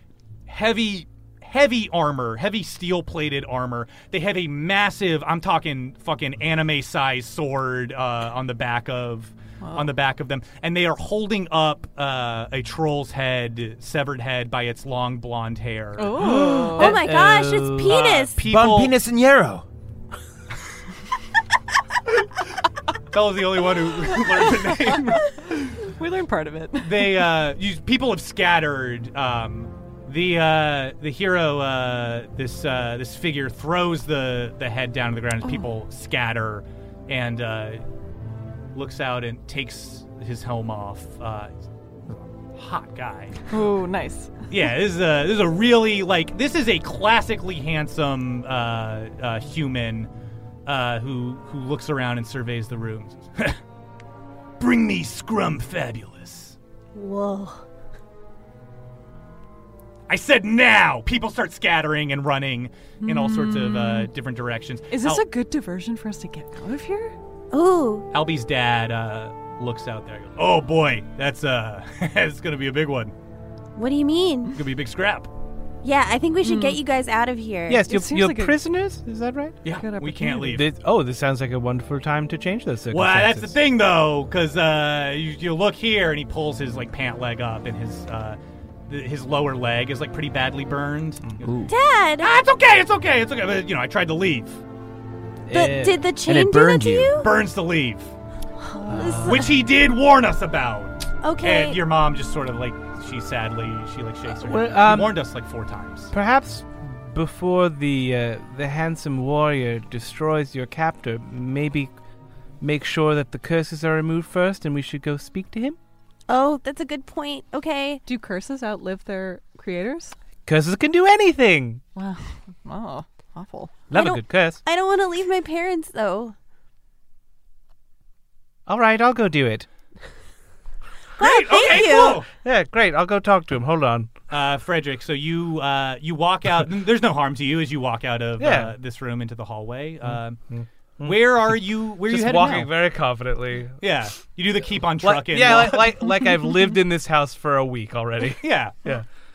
heavy heavy armor, heavy steel plated armor. They have a massive, I'm talking fucking anime size sword uh, on the back of on the back of them, and they are holding up uh, a troll's head, severed head by its long blonde hair. Oh. Oh my gosh, it's Uh-oh. penis. Uh, people- penis and yarrow. Bella's the only one who learned the name. we learned part of it. they uh, you, people have scattered. Um, the uh, the hero uh, this uh, this figure throws the the head down to the Oh. ground. as People scatter, and uh, looks out and takes his helm off. Uh, hot guy. Ooh, nice. Yeah, this is a this is a really like this is a classically handsome uh, uh, human uh, who who looks around and surveys the room. Bring me Scrum Fabulous. Whoa. I said now. People start scattering and running in all sorts of uh, different directions. Hmm. Is this Al- a good diversion for us to get out of here? Ooh. Albie's dad uh, looks out there. and goes, oh boy, that's uh, it's gonna be a big one. What do you mean? It's gonna be a big scrap. Yeah, I think we should Hmm. get you guys out of here. Yes, you're, you're prisoners. Is that right? Yeah, we can't leave. This- oh, this sounds like a wonderful time to change those circumstances. Well, that's the thing though, because uh, you, you look here and he pulls his like pant leg up, and his uh, th- his lower leg is like pretty badly burned. Mm-hmm. Dad! Ah, it's okay, it's okay, it's okay. But you know, I tried to leave. But Eh. did the And chain it do that burned to you? Ah. you? Burns the leave, which he did warn us about. Okay. And your mom just sort of like she sadly she like shakes her Well, head. um, she warned us like four times. Perhaps before the uh, the handsome warrior destroys your captor, maybe make sure that the curses are removed first, and we should go speak to him. Oh, that's a good point. Okay. Do curses outlive their creators? Curses can do anything. Wow. Oh, awful. Love I a don't- good curse. I don't want to leave my parents though. All right, I'll go do it. Great. Thank okay, you. cool. Yeah, great. I'll go talk to him. Hold on. Uh, Frederick, so you uh, you walk out. there's no harm to you as you walk out of Yeah. Mm-hmm. uh, this room into the hallway. Um, Where are you? Where Just are you headed walking now? very confidently. Yeah, you do the keep on Like, trucking. yeah, like, like like I've lived in this house for a week already. yeah, yeah.